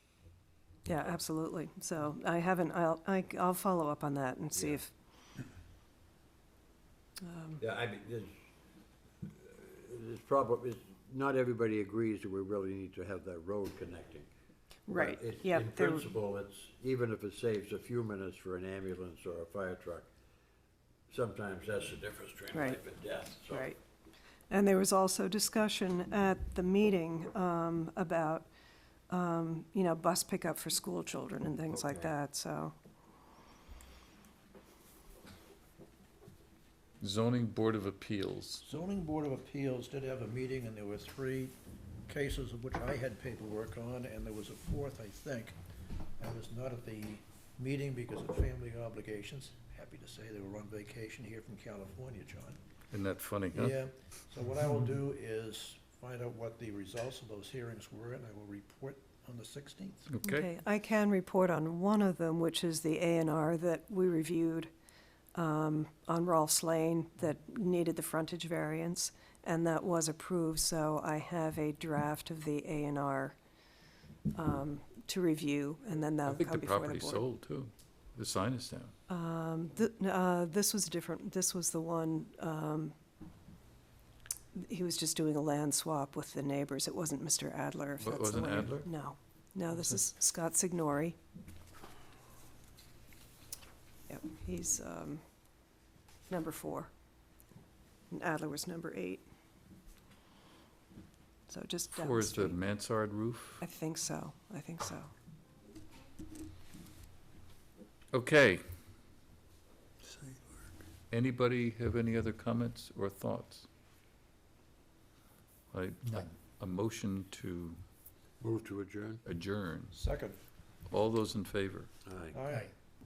Yeah, absolutely. So I haven't, I'll, I- I'll follow up on that and see Yeah. if, Yeah, I mean, there's, there's probably, it's- not everybody agrees that we really need to have that road connecting. But right, it's- yeah. In there- principle, it's, even if it saves a few minutes for an ambulance or a fire truck, sometimes that's the difference between Right. life and death, so. Right. And there was also discussion at the meeting um, about, um, you know, bus pickup for school children and things like Okay. that, so. Zoning Board of Appeals. Zoning Board of Appeals did have a meeting, and there were three cases of which I had paperwork on, and there was a fourth, I think. I was not at the meeting because of family obligations. Happy to say they were on vacation here from California, John. Isn't that funny, huh? Yeah, so what I will do is find out what the results of those hearings were, and I will report on the sixteenth. Okay, I can report on one of them, which is the A and R that we reviewed um, on Rolfs Lane that needed the frontage variance, and that was approved, so I have a draft of the A and R um, to review, and then I that'll think the come before uh, the property board. sold too. The sign is down. Th- uh, This was different, this was the one, um, he was just doing a land swap with the neighbors, it wasn't Mr. Adler, if Wa- that's the wasn't one. Adler? No, no, this is Scott Signori. Yep, he's um, number four, and Adler was number eight. So just down Four the is the street. mansard roof. I think so, I think so. Okay. Anybody have any other comments or thoughts? I, a motion to Move to adjourn? adjourn. Second. All those in favor? Aye. Aye.